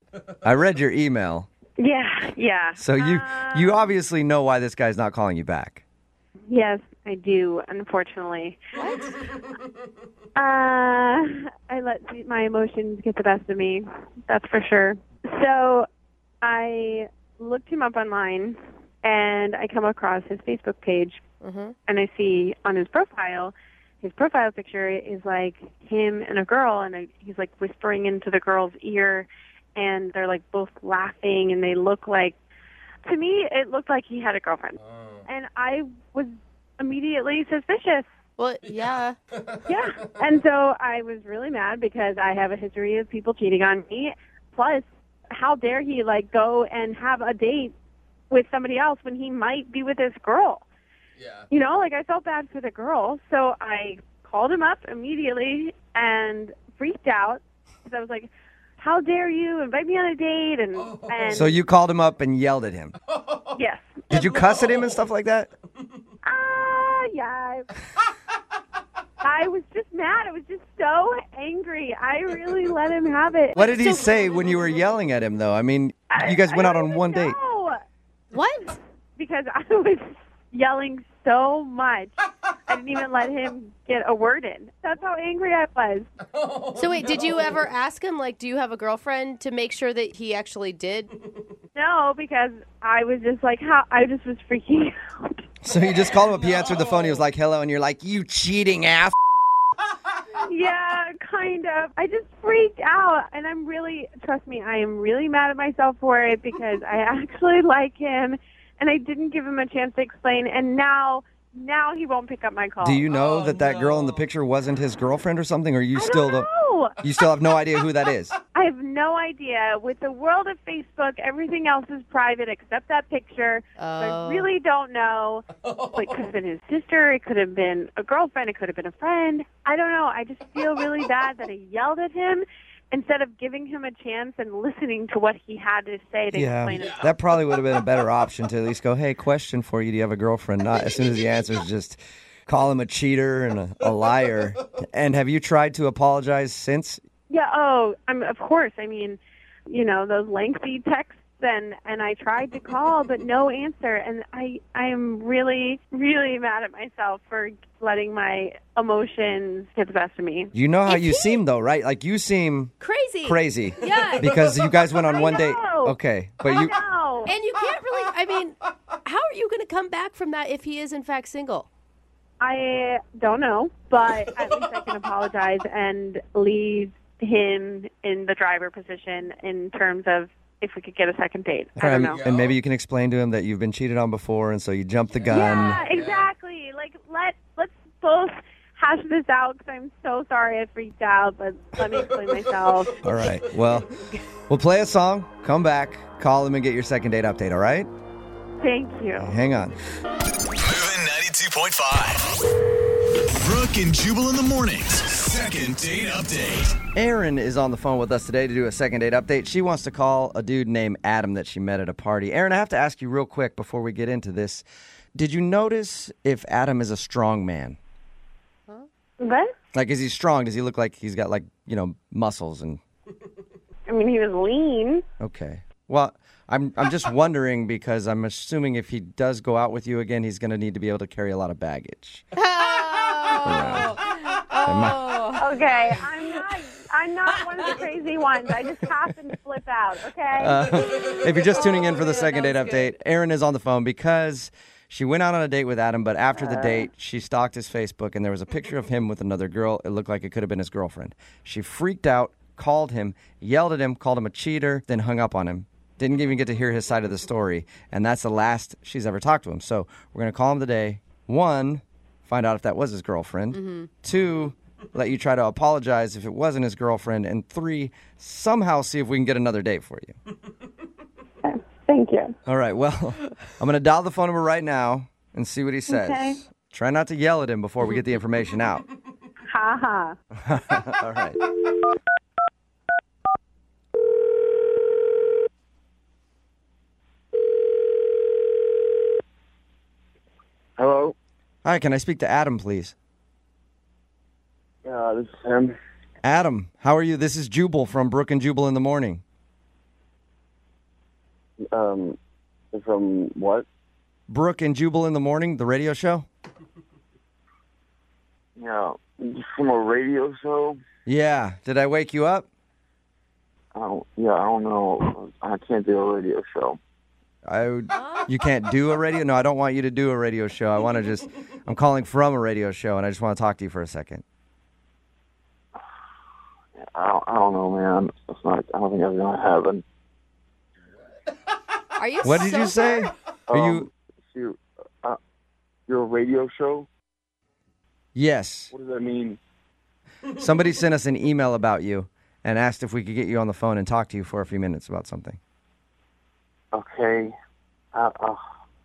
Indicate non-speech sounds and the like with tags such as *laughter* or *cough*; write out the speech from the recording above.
I read your email. Yeah, yeah. Uh, So you you Um, obviously know why this guy's not calling you back. Yes, I do. Unfortunately, What? *laughs* uh, I let the- my emotions get the best of me. That's for sure. So I looked him up online, and I come across his Facebook page, and I see on his profile, his profile picture is like him and a girl, and I, he's like whispering into the girl's ear, and they're like both laughing, and they look like. To me, it looked like he had a girlfriend and I was immediately suspicious. Well, yeah. Yeah. and so I was really mad because I have a history of people cheating on me. Plus, how dare he like go and have a date with somebody else when he might be with this girl? Yeah. You know, like I felt bad for the girl, so I called him up immediately and freaked out because I was like, "How dare you invite me on a date?" And and So you called him up and yelled at him. yes, Did you cuss at him and stuff like that? Ah, yeah. I was just mad. I was just so angry. I really let him have it. What did he say when you were yelling at him though? I mean, you guys went out on one date. No, What? because *laughs* I was yelling so much. I didn't even let him get a word in. That's how angry I was. So wait, did Oh, you ever ask him like, do you have a girlfriend to make sure that he actually did? No, because I was just like, how? I just was freaking *laughs* out. So you just called him up, he answered the phone, he was like, "Hello," and you're like, "You cheating ass." yeah, kind of. I just freaked out, and I'm really, trust me, I am really mad at myself for it because I actually like him, and I didn't give him a chance to explain, and now, now he won't pick up my call. Do you know that that girl in the picture wasn't his girlfriend or something or you I still don't don't know. you still have no idea who that is? I have no idea. With the world of Facebook, everything else is private except that picture. So Oh. I really don't know. It could have been his sister. It could have been a girlfriend. It could have been a friend. I don't know. I just feel really bad that I yelled at him instead of giving him a chance and listening to what he had to say to explain Yeah. himself. That probably would have been a *laughs* better option to at least go, "Hey, question for you. Do you have a girlfriend?" Not as soon as he answers just call him a cheater and a, a liar. And have you tried to apologize since? Yeah. Oh, I'm of course. I mean, you know, those lengthy texts then and I tried to call but no answer and I I am really really mad at myself for letting my emotions get the best of me. You know how If you he- seem though, right? Like you seem Crazy. crazy. Yeah. Because you guys went on I one date. know. Okay. But *laughs* I you know. And you can't really. I mean, how are you going to come back from that if he is in fact single? I don't know, but at least I can apologize and leave him in the driver position in terms of if we could get a second date. I don't Um, know. and maybe you can explain to him that you've been cheated on before and so you jumped the gun. Yeah, exactly. Like let let's both hash this out because I'm so sorry I freaked out, but let me explain myself. All right. Well, we'll play a song, come back, call him and get your second date update, all right? Thank you. Hang on. Moving 92.5. Brooke and Jubal in the mornings. Second date update. Erin is on the phone with us today to do a second date update. She wants to call a dude named Adam that she met at a party. Erin, I have to ask you real quick before we get into this. Did you notice if Adam is a strong man? What? Like, is he strong? Does he look like he's got, like, you know, muscles and. I mean, he was lean. Okay. Well, I'm, I'm just wondering because I'm assuming if he does go out with you again, he's going to need to be able to carry a lot of baggage. Okay, I'm not. I'm not one of the crazy ones. I just happened to flip out. Okay. if you're just tuning in for the second date update, Erin is on the phone because she went out on a date with Adam, but after the date, she stalked his Facebook and there was a picture of him with another girl. It looked like it could have been his girlfriend. She freaked out, called him, yelled at him, called him a cheater, then hung up on him. Didn't even get to hear his side of the story. And that's the last she's ever talked to him. So we're going to call him today. One, find out if that was his girlfriend. Two, let you try to apologize if it wasn't his girlfriend. And three, somehow see if we can get another date for you. Thank you. All right. Well, *laughs* I'm going to dial the phone number right now and see what he says. Okay. Try not to yell at him before we get the information out. Ha ha. All right. Hello. Hi, can I speak to Adam, please? Uh, this is him. Adam, how are you? This is Jubal from Brook and Jubal in the Morning. Um, from what? Brook and Jubal in the Morning, the radio show? Yeah, from a radio show. Yeah. Did I wake you up? I don't, yeah, I don't know. I can't do a radio show. I would- you can't do a radio. No, I don't want you to do a radio show. I want to just I'm calling from a radio show and I just want to talk to you for a second. I don't, I don't know, man. It's not. I don't think that's gonna happen. Are you? What did so you say? Are you Um, shoot, uh, you're a radio show. Yes. What does that mean? Somebody sent us an email about you and asked if we could get you on the phone and talk to you for a few minutes about something. Okay. Uh, uh,